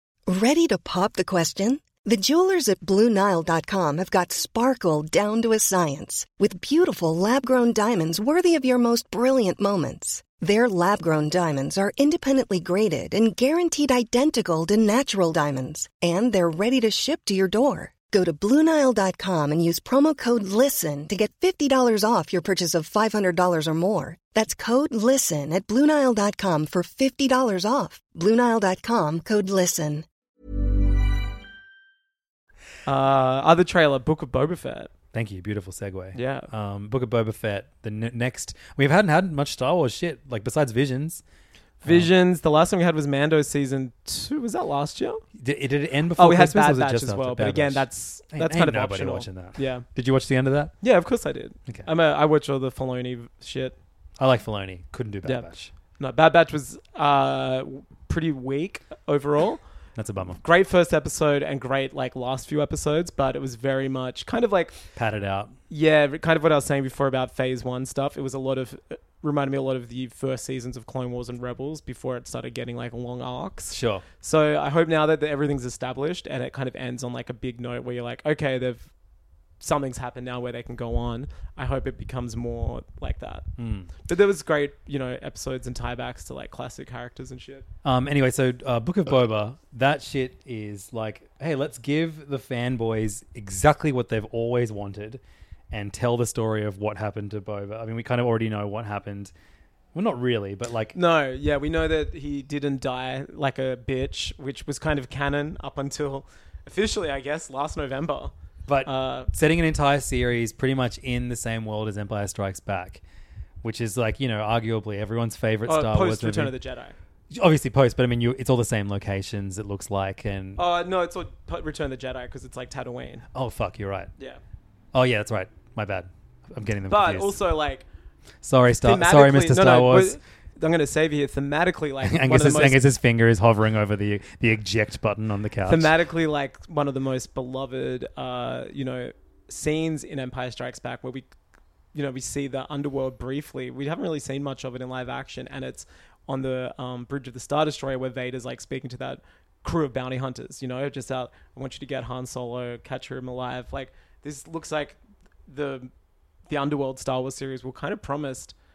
Ready to pop the question? The jewelers at BlueNile.com have got sparkle down to a science with beautiful lab grown diamonds worthy of your most brilliant moments. Their lab grown diamonds are independently graded and guaranteed identical to natural diamonds, and they're ready to ship to your door. Go to BlueNile.com and use promo code LISTEN to get $50 off your purchase of $500 or more. That's code LISTEN at BlueNile.com for $50 off. BlueNile.com code LISTEN. Uh, other trailer, Book of Boba Fett. Thank you. Beautiful segue. Yeah. Um, Book of Boba Fett. The n- next, we haven't had much Star Wars shit like besides Visions. Visions. The last one we had was Mando season two. Was that last year? Did, it- did it end before Oh, we had Christmas? or Bad was it Batch just as after well. Bad But again, Batch? that's Ain't- that's ain't kind of nobody optional. watching that. Yeah, Did you watch the end of that? yeah. Of course I did. Okay. I'm a, I watch all the Filoni shit. I like Filoni. Couldn't do Bad Yeah. Batch. No, Bad Batch was uh, pretty weak overall. That's a bummer. great first episode and great like last few episodes, but it was very much kind of like Padded out. yeah, kind of what I was saying before about Phase One stuff. It was a lot of it reminded me a lot of the first seasons of Clone Wars and Rebels before it started getting like long arcs. Sure. So I hope now that the, everything's established and it kind of ends on like a big note where you're like, okay, they've something's happened now where they can go on. I hope it becomes more like that. Hmm. But there was great, you know, episodes and tiebacks to like classic characters and shit. Um, anyway, so uh, Book of Boba, that shit is like, hey, let's give the fanboys exactly what they've always wanted and tell the story of what happened to Boba. I mean, we kind of already know what happened. Well, not really, but like, No, yeah, we know that he didn't die like a bitch, which was kind of canon up until officially, I guess, last November. but Uh, setting an entire series pretty much in the same world as Empire Strikes Back, which is like, you know, arguably everyone's favorite oh, Star Wars post Return movie. of the Jedi. Obviously post, but I mean, you, it's all the same locations, it looks like. And oh, Oh no, it's all po- Return of the Jedi because it's like Tatooine. fuck, you're right. Yeah, Oh, yeah, that's right. My bad. I'm getting them but confused. also like sorry, Star- thematically- sorry, Mr. no, Star no, Wars. but I'm going to save you here thematically, like one of the Angus's, most Angus's finger is hovering over the the eject button on the couch. thematically like one of the most beloved uh you know scenes in empire strikes back where we you know we see the underworld briefly we haven't really seen much of it in live action and it's on the um, bridge of the star destroyer where vader's like speaking to that crew of bounty hunters you know just out i want you to get han solo catch him alive like this looks like the the Underworld Star Wars series were kind of promised